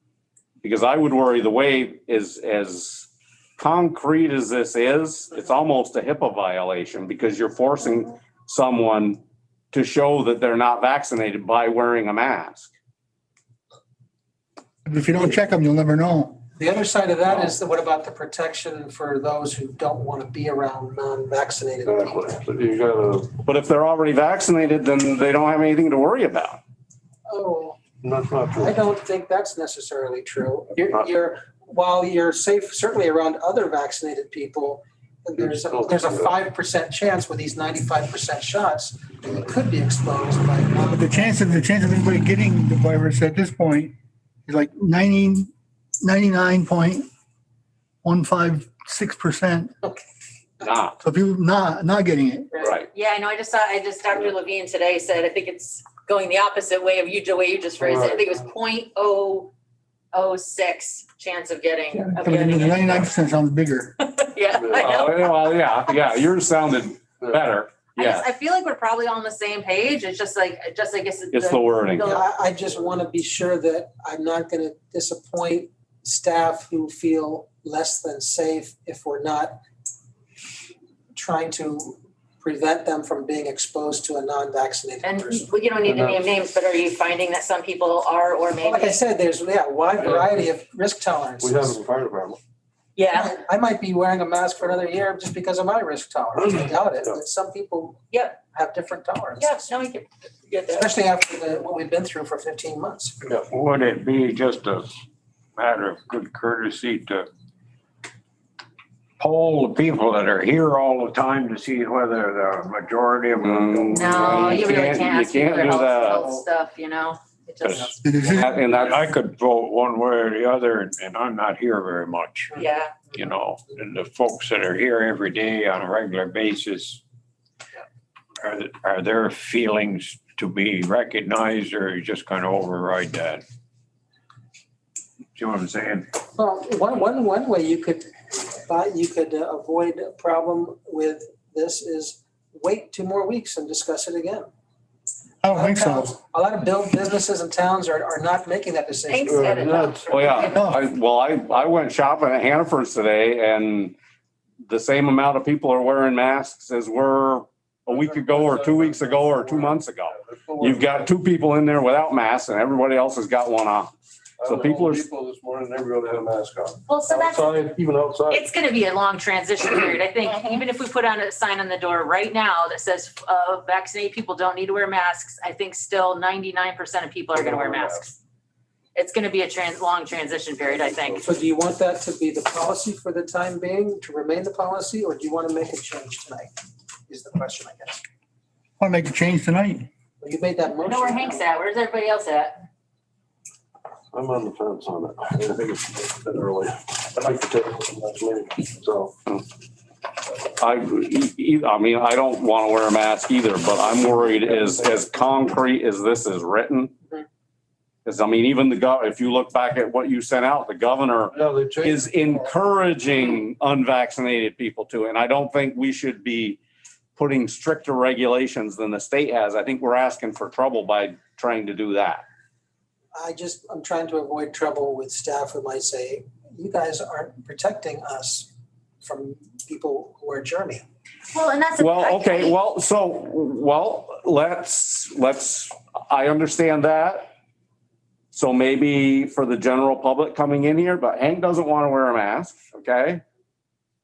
Because I would worry the way is as concrete as this is, it's almost a HIPAA violation because you're forcing someone to show that they're not vaccinated by wearing a mask. If you don't check them, you'll never know. The other side of that is that what about the protection for those who don't want to be around non-vaccinated people? Exactly. You gotta, But if they're already vaccinated, then they don't have anything to worry about. Oh, that's not I true. don't think that's necessarily true. You're, you're, while you're safe, certainly around other vaccinated people, there's, a- there's a five percent chance with these ninety-five percent shots that you could be exposed by. But the chance of, the chance of anybody getting the virus at this point is like 90, 99.156%. Not, So if you're not, not getting it, right. Yeah, I know. I just saw, I just, Dr. Levine today said, I think it's going the opposite way of you, the way you just phrased it. I think it was point oh oh six chance of getting, of Somebody getting who's it. 99% sounds bigger. Yeah, I know. Oh, yeah, Well, yeah, yeah, yours sounded better. I Yeah, just, I feel like we're probably all on the same page. It's just like, just, I guess. it's the wording. No, I, I just want to be sure that I'm not going to disappoint staff who feel less than safe if we're not trying to prevent them from being exposed to a non-vaccinated And person. you don't need to name names, but are you finding that some people are or Like I maybe? said, there's, yeah, a wide variety of risk We have it tolerances. in the fire department. Yeah, I I might be wearing a mask for another year just because of my risk tolerance. I doubt it, but some people Yep. have different tolerances. yeah, no, I get, get that. Especially after the, what we've been through for 15 months. Would it be just a matter of good courtesy to poll the people that are here all the time to see whether the majority of them? Mm. No, you really can't- you can't ask can't people their do health, that. health stuff, you know? It just, The decision- And That I that's, could vote one way or the other, and- and I'm not here very much, yeah. you know, and the folks that are here every day on a regular basis. Are, th- are their feelings to be recognized, or you just kind of override that? See what I'm saying? Well, one, one, one way you could, but you could uh, avoid a problem with this is wait two more weeks and discuss it again. I don't think so. A lot of build businesses and towns are, are not making that decision. Thanks, Ed. and Dr. well, Oh, yeah, I, well, I, I went shopping at Hannaford's today and the same amount of people are wearing masks as were a week ago or two weeks ago or two months ago. You've got two people in there without masks and everybody else has got one on. so people are- People this morning, everybody had a mask on. Well, so that's, Outside, even outside. it's gonna be a long transition period, I think, even if we put on a sign on the door right now that says, uh, vaccinated people don't need to wear masks, I think still ninety-nine percent of people are gonna wear masks. It's gonna be a trans, long transition period, I think. So do you want that to be the policy for the time being, to remain the policy, or do you want to make a change tonight? Is the question, I guess. Want to make a change tonight? Well, You made that I motion. know where Hank's at, where's everybody else at? I'm on the fence on it. I think it's a bit early. I'd like to take it to the next meeting, so. I, e- e- I mean, I don't want to wear a mask either, but I'm worried as, as concrete as this is written. Mhm. Because I mean, even the gov, if you look back at what you sent out, the governor Yeah, they changed. is encouraging unvaccinated people to, and I don't think we should be putting stricter regulations than the state has. I think we're asking for trouble by trying to do that. I just, I'm trying to avoid trouble with staff who might say, you guys aren't protecting us from people who are germy. Well, and that's. Well, okay, well, so, well, let's, let's, I understand that. So maybe for the general public coming in here, but Hank doesn't want to wear a mask, okay?